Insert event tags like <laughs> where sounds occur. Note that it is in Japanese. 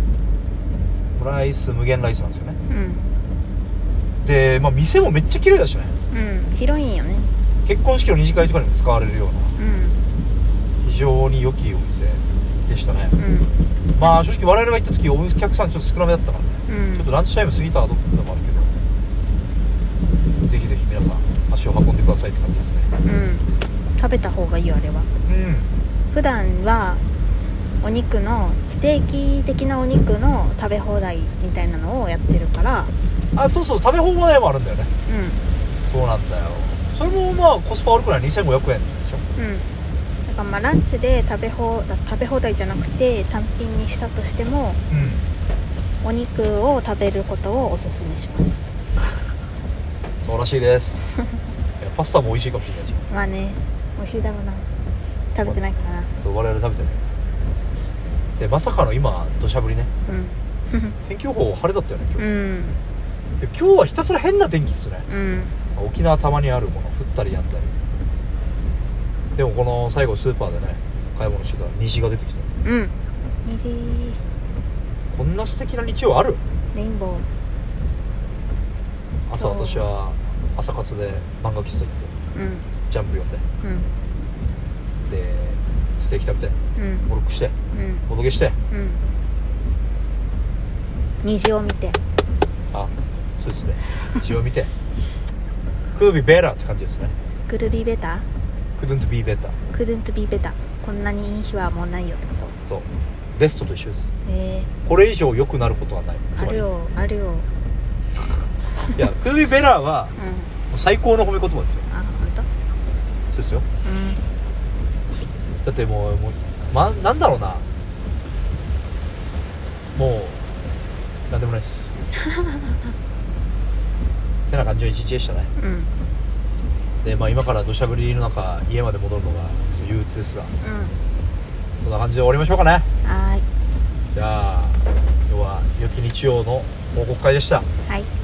ライス無限ライスなんですよねうんで、まあ、店もめっちゃ綺麗だしねうん広いんよね結婚式の二次会とかにも使われるようなうん非常に良きお店でしたねうんまあ正直我々が行った時お客さんちょっと少なめだったからね、うんちょっとランチタイム過ぎた後って言ってたのもあるけどぜひぜひ皆さん足を運んでくださいって感じですねうん食べた方がいいよあれは普段はお肉のステーキ的なお肉の食べ放題みたいなのをやってるからうんあそうそう食べ放題もあるんだよねうそうなんだよそれもまあコスパ悪くない2500円でしょんうんだからまあランチで食べ放食べ放題じゃなくて単品にしたとしてもうんお肉を食べることをおすすめしますそうらしいです <laughs> いやパスタも美味しいかもしれないじゃまあね美味しいだろうな食べてないからなんそう我々食べてねでまさかの今土砂降りねう天気予報晴れだったよね今んうん日、で今日はひたすら変な天気っすねうん沖縄たまにあるもの降ったりやんだりでもこの最後スーパーでね買い物してたら虹が出てきたうん虹こんな素敵な日曜あるレインボー朝そう私は朝活で漫画喫茶行ってうんジャンプ読んでうんでステーキ食べてうんモルックしてうんおどけしてうん虹を見てあそうですね字を見て <laughs> could be better って感じですねクルビベタ couldn't be better クルントビベタこんなにいい日はもうないよってことそうベストと一緒ですえこれ以上良くなることはないー、つあまるりいよあるよや could be better はうんもう最高の褒め言葉ですよあ本当？そうですようんだってもうもう、ま、なんだろうなもうなんでもないです <laughs> てな感じの一日でしたねうんうんでまあ今から土砂降りの中家まで戻るのがちょっと憂鬱ですがそんな感じで終わりましょうかねはーいじゃあ今日は良き日曜の報告会でしたはい